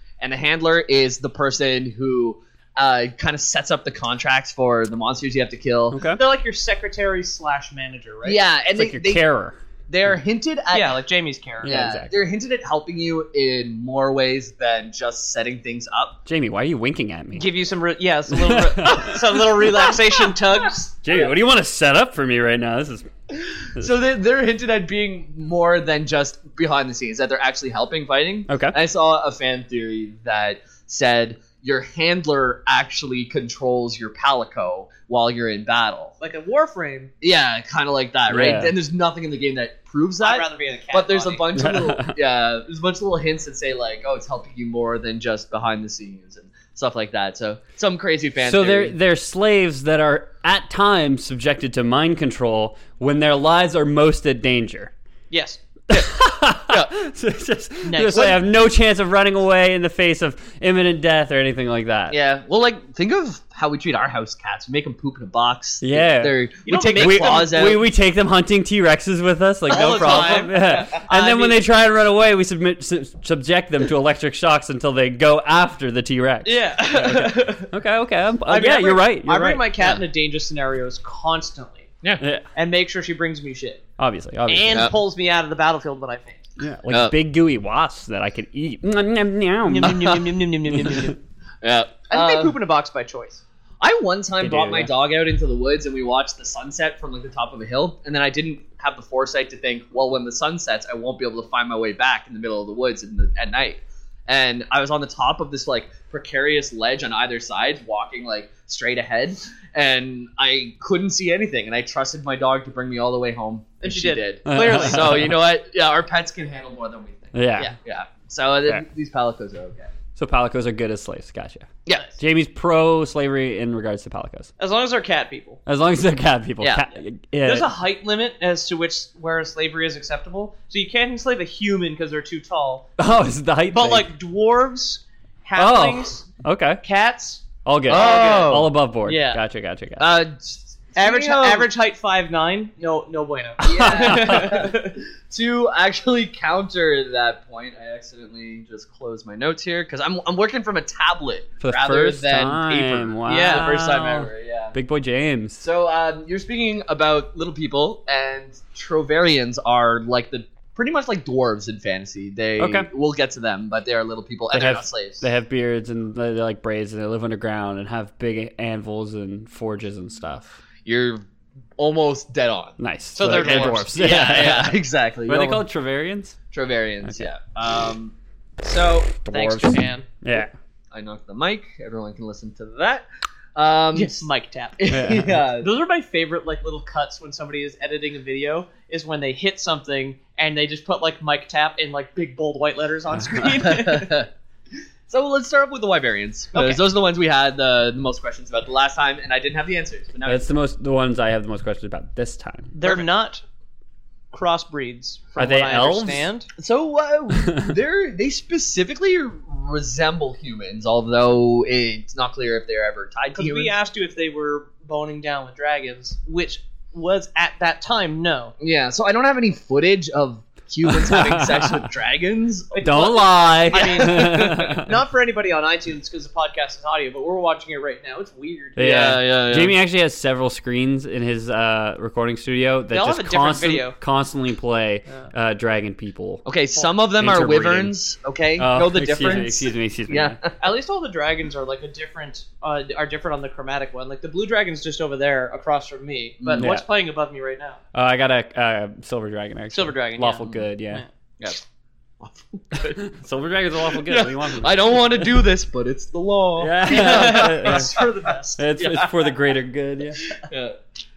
and the handler is the person who uh, kind of sets up the contracts for the monsters you have to kill. Okay. They're like your secretary slash manager, right? Yeah, and It's like they, your they, carer. they are hinted at yeah, like Jamie's character. Yeah, exactly. they're hinted at helping you in more ways than just setting things up. Jamie, why are you winking at me? Give you some, re- yeah, some little, re- some little relaxation tugs. Jamie, what do you want to set up for me right now? This is So they're, they're hinted at being more than just behind the scenes, that they're actually helping fighting. okay. I saw a fan theory that said your handler actually controls your palico while you're in battle. Like a Warframe. Yeah, kind of like that, right? Yeah. And there's nothing in the game that proves I'd that. rather be in a cat. But there's a body. bunch of little, yeah, there's a bunch of little hints that say like, oh, it's helping you more than just behind the scenes and stuff like that. So some crazy fan. So theory. they're they're slaves that are at times subjected to mind control when their lives are most at danger. Yes. so it's just, Next. just like, have no chance of running away in the face of imminent death or anything like that. Yeah, well, like think of how we treat our house cats. We make them poop in a box. Yeah. They're- we don't take make their We, claws out. we, we take them hunting T Rexes with us, like All no the problem. time. Yeah. And then when they try and run away, we submit, su- subject them to electric shocks until they go after the T Rex. Yeah. Okay. Okay. I'm, uh, I mean, yeah, I bring- you're right. You're I bring right. my cat into dangerous scenarios constantly yeah, and make sure she brings me shit obviously, obviously. and Yeah. pulls me out of the battlefield when I faint. Yeah, like Uh, big gooey wasps that I can eat. Nom, nom, nom. Yum, yum, yum, yum, yum, yum, yum, yum, yum. yeah. I think they Um, poop in a box by choice. I one time They brought do, my yeah. dog out into the woods and we watched the sunset from like the top of a hill, and then I didn't have the foresight to think, well, when the sun sets, I won't be able to find my way back in the middle of the woods in the, at night. And I was on the top of this like precarious ledge on either side, walking like straight ahead, and I couldn't see anything. And I trusted my dog to bring me all the way home, and, she, did. Clearly. so you know what? Yeah, our pets can handle more than we think. Uh, Yeah. yeah. So th- Yeah. these palicos are okay. So palicos are good as slaves. Gotcha. Yeah. Jamie's pro slavery in regards to palicos, As long as they're cat people. as long as they're cat people. Yeah. Cat- yeah. There's a height limit as to which where slavery is acceptable. So you can't enslave a human because they're too tall. oh, it's the height. But thing. like dwarves, halflings, okay, cats, all good. Oh. all above board. Yeah. Gotcha. Gotcha. Gotcha. Uh, average speaking of- average height five nine. No, no bueno. Yeah. to actually counter that point, I accidentally just closed my notes here because I'm, I'm working from a tablet For the rather first than time. paper. Wow. Yeah, the first time ever. Yeah. Big boy James. So um, you're speaking about little people, and Trovarians are like the pretty much like dwarves in fantasy. They Okay. we'll get to them, but they are little people and They they are have- not slaves. they have beards and they're like braids and they live underground and have big anvils and forges and stuff. you're almost dead on. Nice. So they're dwarves. Yeah, yeah, exactly. What are they You're called? Treverians? Trovarians. Okay. Yeah. Um, so Thanks, Dwarves. Japan. Yeah. I knocked the mic. Everyone can listen to that. Um, Yes, mic tap. yeah. Those are my favorite like little cuts when somebody is editing a video is when they hit something and they just put like mic tap in like big bold white letters on screen. so let's start off with the Wyverians. 'cause Okay. Those are the ones we had the, the most questions about the last time, and I didn't have the answers. But now That's the most the ones I have the most questions about this time. They're Perfect. not crossbreeds. From Are they what elves? I understand. so uh, they're they specifically resemble humans, although it's not clear if they're ever tied to Because humans. we asked you if they were boning down with dragons, which was at that time no. yeah, so I don't have any footage of humans having sex with dragons. Don't lie. I mean, Not for anybody on iTunes because the podcast is audio, but we're watching it right now. It's weird. Yeah. yeah, Jamie actually has several screens in his uh, recording studio that all just have a different constant- video. constantly play Yeah. uh, Dragon People. Okay, some of them are Interbreeding. wyverns. Okay, Oh, Oh, know the excuse difference. Me, excuse me. Excuse me. Yeah. At least all the dragons are like a different uh, are different on the chromatic one. Like the blue dragon's just over there across from me, but Mm, Yeah. what's playing above me right now? Uh, I got a uh, silver dragon. Actually. Silver dragon. Lawful good. Yeah. silver dragons are lawful good. What do you want? From them? I don't want to do this, but it's the law. Yeah. Yeah. it's for the best. It's, it's for the greater good, yeah.